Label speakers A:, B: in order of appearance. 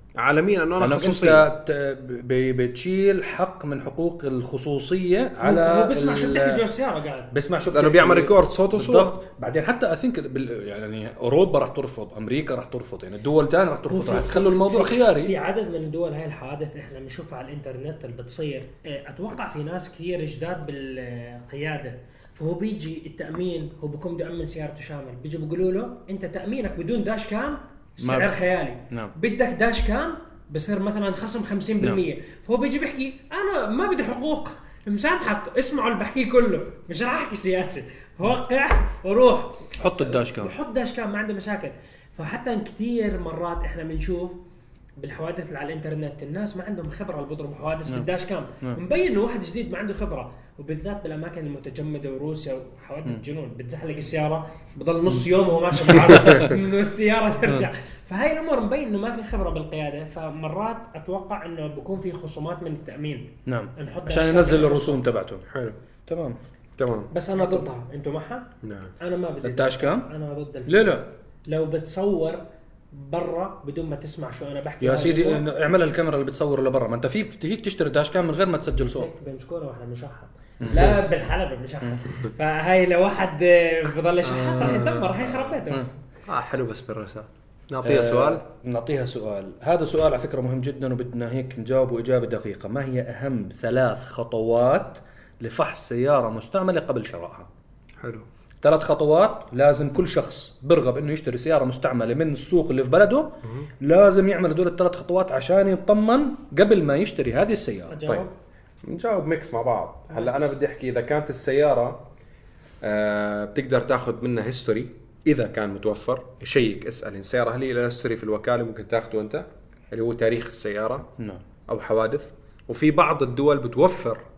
A: عالميا أنه أنا
B: لأنك
A: خصوصيه
B: أنت ت- ب- بتشيل حق من حقوق الخصوصية على
C: هو بيسمع شو بتحكي جوا السياره قاعد.
B: بسمع شو لأنه.
A: بيعمل ريكورد صوت وصوره.
B: بالضبط. بعدين حتى اي ثينك يعني أوروبا راح ترفض أمريكا راح ترفض يعني الدول ثانية راح ترفض راح تخلوا الموضوع
C: في-
B: خياري.
C: في عدد من الدول هاي الحوادث إحنا بنشوفها على الإنترنت اللي بتصير. إيه، أتوقع في ناس كثير جداد بالقيادة. فهو بيجي التأمين هو بكون بده يامن سيارته شامل. بيجوا بيقولوا له أنت تأمينك بدون داش كام؟ سعر خيالي.
B: نعم.
C: بدك داش كام؟ بصير مثلا خصم 50%
B: نعم.
C: فهو بيجي بيحكي أنا ما بدي حقوق مسامحك اسمعوا اللي بحكيه كله. مش راح أحكي سياسي وقع وروح.
B: حط الداش كام.
C: بحط داش كام ما عنده مشاكل. فحتى كثير مرات إحنا بنشوف بالحوادث اللي على الإنترنت الناس ما عندهم خبرة اللي بيضربوا حوادث
B: نعم.
C: بالداش كام.
B: نعم.
C: مبين إنه واحد جديد ما عنده خبرة. وبالذات بالأماكن المتجمدة وروسيا وحوادث جنون بتزحلق السيارة بضل نص يوم وهو ماشي بالعرض إنه السيارة ترجع. فهاي الأمور مبين إنه ما في خبرة بالقيادة. فمرات أتوقع إنه بكون في خصومات من التأمين.
B: نعم.
C: نحط
B: عشان ينزل. الرسوم تبعته
A: حلو.
B: تمام.
A: تمام.
C: بس أنا ضدها. أنتم معها؟
A: نعم.
C: أنا ما بدي.
B: الداش كام؟
C: أنا ضد الفكرة.
B: ليه لا.
C: لو بتصور برا بدون ما تسمع شو أنا بحكي
B: يا سيدي اعملها الكاميرا اللي بتصور لبرا. ما أنت فيك فيك تشتري داش كام من غير ما تسجل صوت
C: بيمسكونا وإحنا بنشحط. لا بالحلبة بنشحط فهاي لو واحد آه، بضل يشحط راح يدمر راح يخرب بيته.
A: آه حلو بس بالرسالة. نعطيها سؤال.
B: آه، نعطيها سؤال. هذا سؤال على فكرة مهم جدا وبدنا هيك نجاوبه إجابة دقيقة. ما هي أهم ثلاث خطوات لفحص سيارة مستعملة قبل شرائها؟
A: حلو.
B: ثلاث خطوات. لازم كل شخص برغب إنه يشتري سيارة مستعملة من السوق اللي في بلده. لازم يعمل هدول الثلاث خطوات عشان يطمن قبل ما يشتري هذه السيارة.
C: أجاوب؟
A: طيب. نجاوب ميكس مع بعض. هلأ أنا بدي أحكي إذا كانت السيارة آه بتقدر تاخذ منها هيستوري إذا كان متوفر. شيك اسأل. السياره هل هي لها هيستوري في الوكالة ممكن تاخذه أنت؟ اللي هو تاريخ السيارة
B: نعم.
A: أو حوادث. وفي بعض الدول بتوفر.